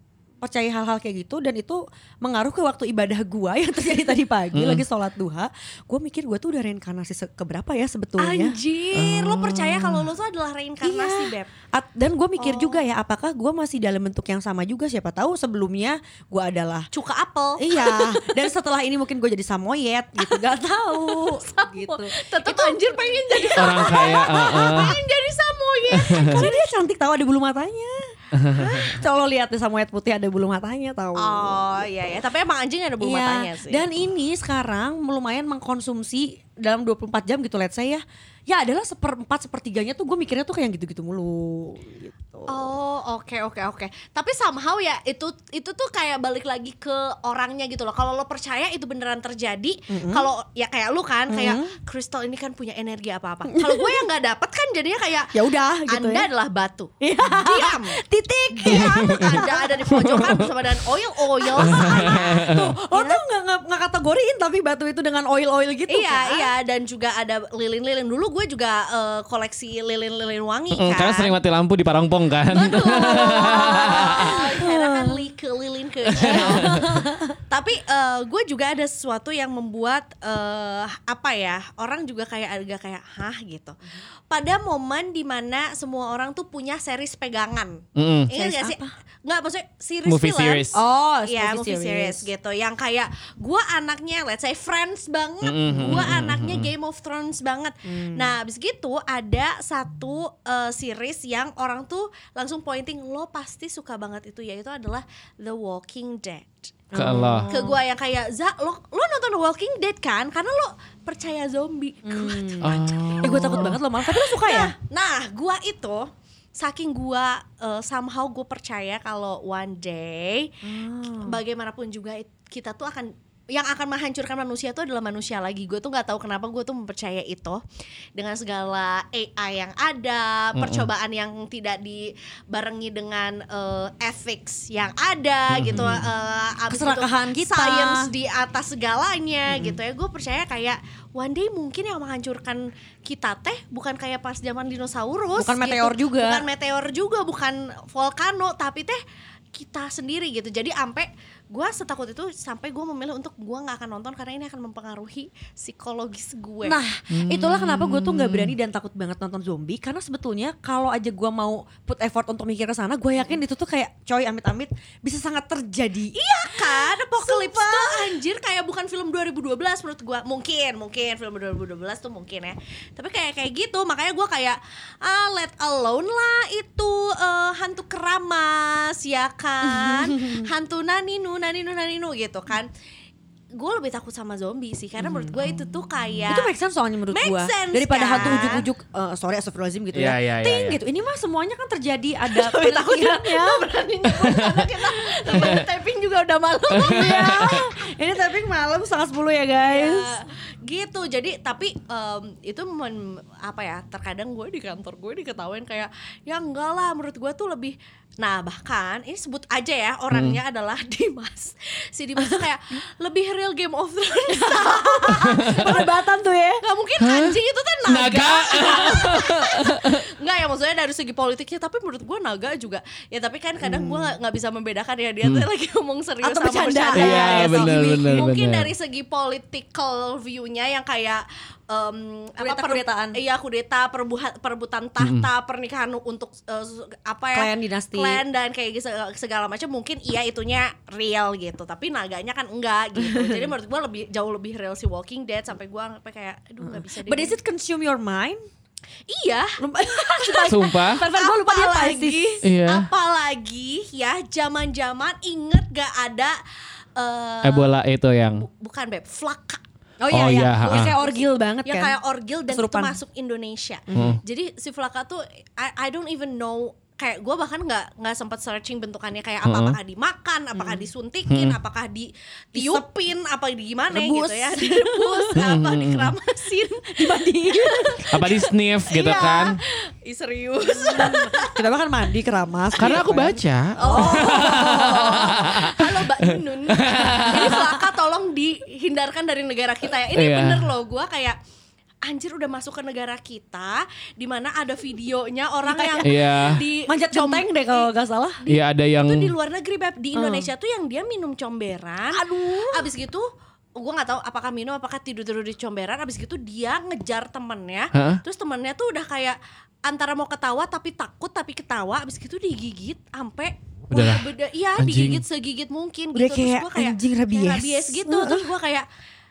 percaya hal-hal kayak gitu dan itu mengaruh ke waktu ibadah gua yang terjadi tadi pagi Hmm. lagi sholat duha. Gue mikir gue tuh udah reinkarnasi se- keberapa ya sebetulnya. Anjir, Ah. lo percaya kalau lo tuh adalah reinkarnasi, Iya. Beb? At- dan gue mikir Oh. juga ya apakah gue masih dalam bentuk yang sama juga siapa tahu sebelumnya gue adalah Cuka apel. iya dan setelah ini mungkin gue jadi samoyed gitu gak tahu gitu. Tetep anjir pengen jadi Orang kaya Kan? eh, eh. pengen jadi samoyed. Karena dia cantik tahu ada bulu matanya. Kalau lihat deh samoyed putih ada bulu matanya tahu. Oh iya ya, tapi emang anjing ada bulu Iya, matanya sih. Dan ini sekarang lumayan mengkonsumsi dalam 24 jam gitu let's say ya. Ya adalah seperempat sepertiganya tuh gue mikirnya tuh kayak yang gitu-gitu mulu gitu. Oh oke oke oke. Tapi somehow ya itu itu tuh kayak balik lagi ke orangnya gitu loh. Kalau lo percaya itu beneran terjadi, kalau ya kayak lu kan kayak kristal ini kan punya energi apa apa. Kalau gue yang nggak dapet kan jadinya kayak Ya udah gitu Anda ya. adalah batu. Iya. Diam. Titik. Diam. Anda ada di pojokan bersama dengan oil oil. tuh, lo tuh nggak nggak- nggak kategoriin tapi batu itu dengan oil oil gitu iya kan? iya dan juga ada lilin-lilin. Dulu gue juga eh, koleksi lilin-lilin wangi Mm, kan. Karena sering mati lampu di Parongpong kan. Betul. Karena kan li ke lilin ke. Tapi eh, gue juga ada sesuatu yang membuat eh, apa ya orang juga kayak agak kayak hah gitu. Pada momen dimana semua orang tuh punya series pegangan. Mm-mm. Ingat gak Series sih? Nggak maksudnya series Movie film. series. Oh, ya movie series gitu yang kayak gua anaknya let's say Friends banget gua anaknya Game of Thrones banget Hmm. nah abis gitu ada satu eh, series yang orang tuh langsung pointing lo pasti suka banget itu yaitu adalah The Walking Dead Ke Allah. ke gua yang kayak za lo lo nonton The Walking Dead kan karena lo percaya zombie Gua tuh Oh. Eh gue takut banget loh malah tapi Hmm. lo suka ya? Nah, gua itu saking gua uh, somehow gue percaya kalau one day Oh. bagaimanapun juga it- kita tuh akan yang akan menghancurkan manusia itu adalah manusia lagi. Gue tuh nggak tahu kenapa gue tuh mempercaya itu dengan segala AI yang ada, percobaan yang tidak dibarengi dengan uh, ethics yang ada gitu. Uh, abis itu Keserakahan kita. science di atas segalanya gitu ya gue percaya kayak one day mungkin yang menghancurkan kita teh bukan kayak pas zaman dinosaurus Bukan meteor gitu. juga. bukan meteor juga bukan volcano tapi teh kita sendiri gitu jadi ampe gue setakut itu sampai gue memilih untuk gue nggak akan nonton karena ini akan mempengaruhi psikologis gue Nah itulah kenapa gue tuh nggak berani dan takut banget nonton zombie karena sebetulnya kalau aja gue mau put effort untuk mikir ke sana gue yakin itu tuh kayak coy amit-amit bisa sangat terjadi. Iya. kan Apocalypse tuh anjir kayak bukan film 2012 menurut gua mungkin mungkin film 2012 tuh mungkin ya tapi kayak kayak gitu makanya gua kayak ah let alone lah itu eh, hantu keramas ya kan hantu naninu naninu naninu gitu kan gue lebih takut sama zombie sih karena menurut gue itu tuh kayak Itu make sense soalnya menurut Make gue sense, daripada kan? hantu ujuk-ujuk eh, sorry astagfirullahaladzim gitu ya. Iya, iya, iya, Ting iya. gitu. Ini mah semuanya kan terjadi ada Tapi takutnya penelitiannya. lo berani nyebut karena kita lembaga taping juga udah malam Iya. Ini tapi malam setengah 10 ya guys. Ya, gitu jadi tapi em, itu men, apa ya terkadang gue di kantor gue diketawain kayak ya enggak lah menurut gue tuh lebih nah bahkan ini sebut aja ya orangnya adalah Dimas si Dimas tuh kayak lebih real Game of Thrones Perdebatan tuh ya. nggak mungkin anjing itu tuh naga, Naga. ah, nggak ya maksudnya dari segi politiknya tapi menurut gue naga juga ya tapi kan kadang gue nggak nggak bisa membedakan ya dia tuh lagi ngomong serius Atau sama bercanda. bercanda Iya, ya, so benar, benar, mungkin benar. dari segi political view-nya yang kayak em, Kudeta- per- kudetaan. iya kudeta perbuha- perebutan tahta pernikahan untuk eh, su- apa ya Klan dinasti. klan dan kayak gitu seg- segala macam mungkin iya itunya real gitu tapi naganya kan enggak gitu jadi menurut gue lebih jauh lebih real si Walking Dead sampai gue sampai kayak aduh nggak bisa deh Hmm. But is it consume your mind? iya Lupa. Sumpah. Fun fact, gua lupa dia apalagi Pisces. Iya. apalagi ya zaman-zaman inget gak ada eh, Ebola itu yang. bukan beb flaka Oh iya iya. Oh, iya, Yang ha-ha. kayak orgil banget yang kan. kayak orgil dan Kesurupan. itu masuk Indonesia. Hmm. Jadi si Flaka tuh I, I don't even know kayak gue bahkan nggak nggak sempat searching bentukannya kayak Hmm. apa apakah dimakan, apakah Hmm. disuntikin, apakah ditiupin, apa di gimana Rebus. gitu ya, direbus, apa Hmm. dikeramasin, Dibandingin. Apa di sniff gitu Iya. kan. Ih, serius. Hmm. Kita bahkan mandi Iya, keramas. kan? Karena gitu aku kan. baca. Oh. Halo nun. Jadi Flaka tolong dihindarkan dari negara kita ya. Ini Iya. bener loh gue kayak anjir udah masuk ke negara kita di mana ada videonya orang yang Iya. di Manjat com- genteng deh kalau gak salah. Iya ada yang itu di luar negeri beb di Hmm. Indonesia tuh yang dia minum comberan Aduh. abis gitu gue nggak tahu apakah minum apakah tidur tidur di comberan abis gitu dia ngejar temennya Hah? terus temennya tuh udah kayak antara mau ketawa tapi takut tapi ketawa abis gitu digigit ampe Udah lah. beda iya Anjing. digigit segigit mungkin Udah gitu kayak gua anjing rabies. gitu terus gue kayak